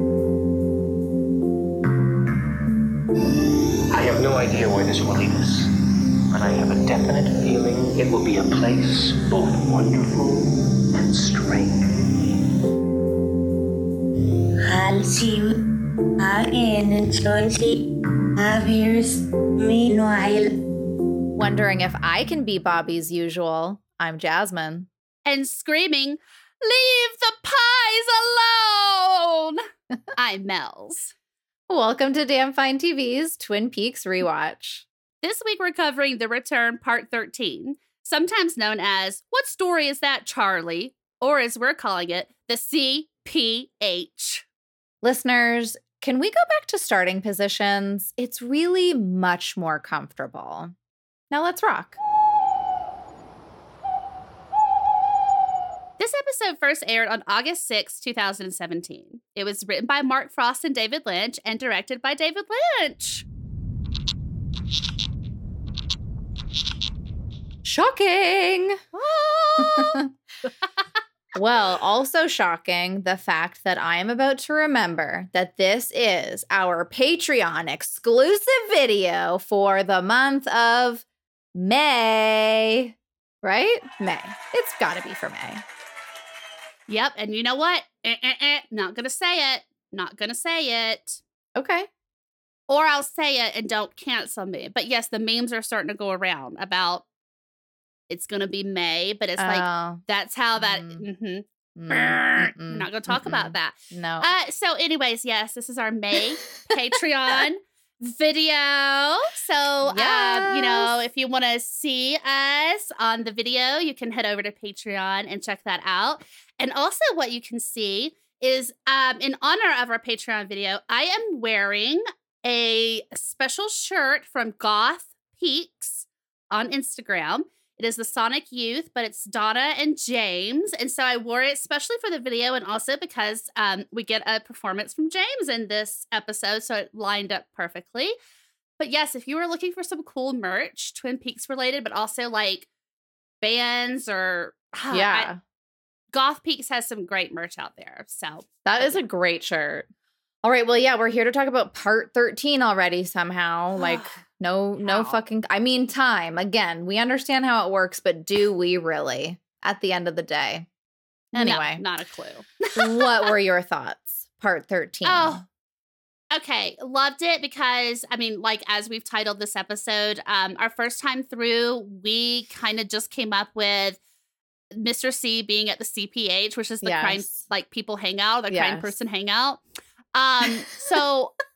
have no idea where this will lead us, but I have a definite feeling it will be a place both wonderful and strange. I'll see you again and Chauncey appears meanwhile. Wondering if I can be Bobby's usual. I'm Jasmine. And screaming, Leave the pies alone! I'm Mel's. Welcome to Damn Fine TV's Twin Peaks mm-hmm. rewatch. This week we're covering The Return Part 13, sometimes known as What Story Is That, Charlie? Or as we're calling it, the CPH. Listeners, can we go back to starting positions? It's really much more comfortable. Now let's rock. This episode first aired on August 6, 2017. It was written by Mark Frost and David Lynch and directed by David Lynch. Shocking! well, also shocking the fact that I am about to remember that this is our Patreon exclusive video for the month of May. Right? May. It's got to be for May. Yep, and you know what? Eh, eh, eh. Not gonna say it. Not gonna say it. Okay. Or I'll say it and don't cancel me. But yes, the memes are starting to go around about it's gonna be May, but it's like Oh. that's how that. Mm. mhm. Mm, not gonna talk about mm-mm. that. No. Uh, so, anyways, yes, this is our May Patreon video. So, um, you know, if you want to see us on the video, you can head over to Patreon and check that out. And also, what you can see is um, in honor of our Patreon video, I am wearing a special shirt from Goth Peaks on Instagram. It is the Sonic Youth, but it's Donna and James. And so I wore it especially for the video and also because um, we get a performance from James in this episode. So it lined up perfectly. But yes, if you were looking for some cool merch, Twin Peaks related, but also like bands or ah, I- yeah. Goth Peaks has some great merch out there. So That is a great shirt. All right, well, yeah, we're here to talk about part 13 already somehow. Like, no, no How? fucking, I mean, time. Again, we understand how it works, but do we really at the end of the day? no, Anyway, not a clue. what were your thoughts? Part 13. Oh, okay. Loved it because, I mean, like, as we've titled this episode, um, our first time through, we kind of just came up with Mr. C being at the CPH, which is the crime, Yes. like, people hang out, the crime Yes. person hangout. Um, so